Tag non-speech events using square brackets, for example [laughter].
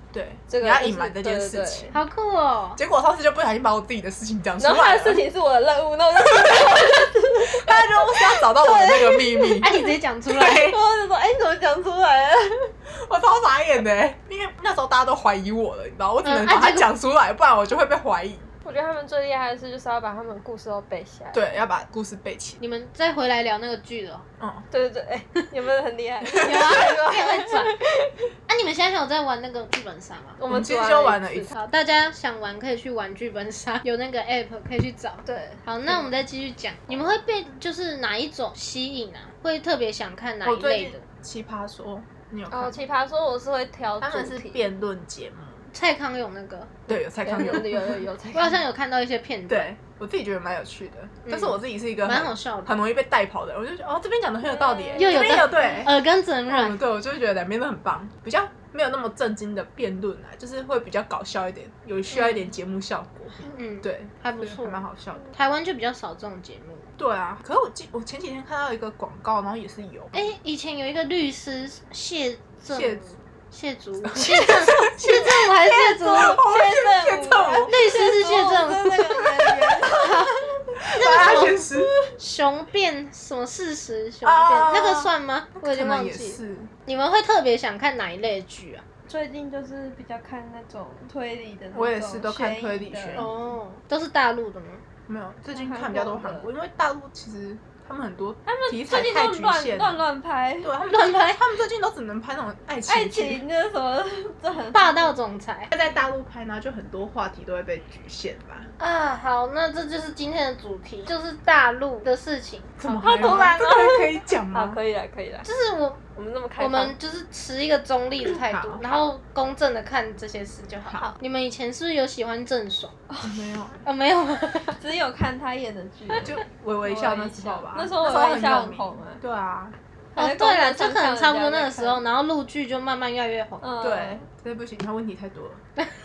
对，这个你要就是隐瞒这件事情。好酷哦！结果我上次就不小心把我自己的事情讲出然后他来的 [laughs] 事了，情是我的任务，那我就大家就是要找到我的那个秘密 [laughs] 哎、。你直接讲出来，对，我就说，哎，你怎么讲出来了？我超傻眼的，因为那时候大家都怀疑我了，你知道，我只能嗯啊把它结果讲出来，不然我就会被怀疑。我觉得他们最厉害的是，就是要把他们故事都背下来。对，要把故事背起。你们再回来聊那个剧 [laughs] 了哦。嗯，对对对，哎，你们很厉害。有啊，你也会转。啊，你们现在还有在玩那个剧本杀吗？我我们们其实就玩了一一次。次，好，大家想玩可以去玩剧本杀， [laughs] 有那个 app 可以去找。对，好，那我们再继续讲，你们会被就是哪一种吸引啊？会特别想看哪我一最类近的？奇葩说，你有哦，看？奇葩说我是会挑他们主是题，辩论节目，蔡康永那个，对，有蔡康 [laughs] 有永有。有有才我好像有看到一些片段，对我自己觉得蛮有趣的，嗯但是我自己是一个蛮很好笑的嗯很容易被带跑的人，我就觉得哦这边讲的很有道理耶，又有这边道有对，耳根子很嗯软。对，我就觉得两边都很棒，比较没有那么震惊的辩论啊，就是会比较搞笑一点，有需要一点节目效果，嗯，，对，还不所以错还。蛮好笑的。台湾就比较少这种节目。对啊，可是我记我前几天看到一个广告，然后也是有，哎、以前有一个律师谢正谢谢 [laughs] 祖武，谢正谢正武还是谢祖武？谢振武谢振武，律师是谢正我武是那个演员。哎大家先吃，雄辩什么事实雄辩、啊哦那个算吗？我已可经能忘也记。是，你们会特别想看哪一类的剧啊？最近就是比较看那种推理的那种悬疑的，我也是都看推理悬疑哦哦，都是大陆的吗？没有，最近看比较多韩韩国，国因为大陆其实他们很多他们题最材近太都局乱限乱了，乱拍，对他们乱拍他们最近都只能拍那种爱情爱剧情那什么，[laughs] 这很霸道总裁在大陆拍呢，就很多话题都会被局限吧。啊！好，那这就是今天的主题，就是大陆的事情。怎么好还有突然哦这个啊可以讲好，吗？可以了，可以了，就是我我们那么开我放，们就是持一个中立的态度好，然后公正的看这些事就好。好你们以前是不是有喜欢郑爽？没有，啊，没 [laughs] 有吗？只有看他演的剧，就微微一笑那时候吧。那时候微微一笑很红啊对啊，还哦在，公对了，园这上可能差不多看人家那个时候，然后陆剧就慢慢越来越哦红。嗯，对，真的不行，他问题太多了。哦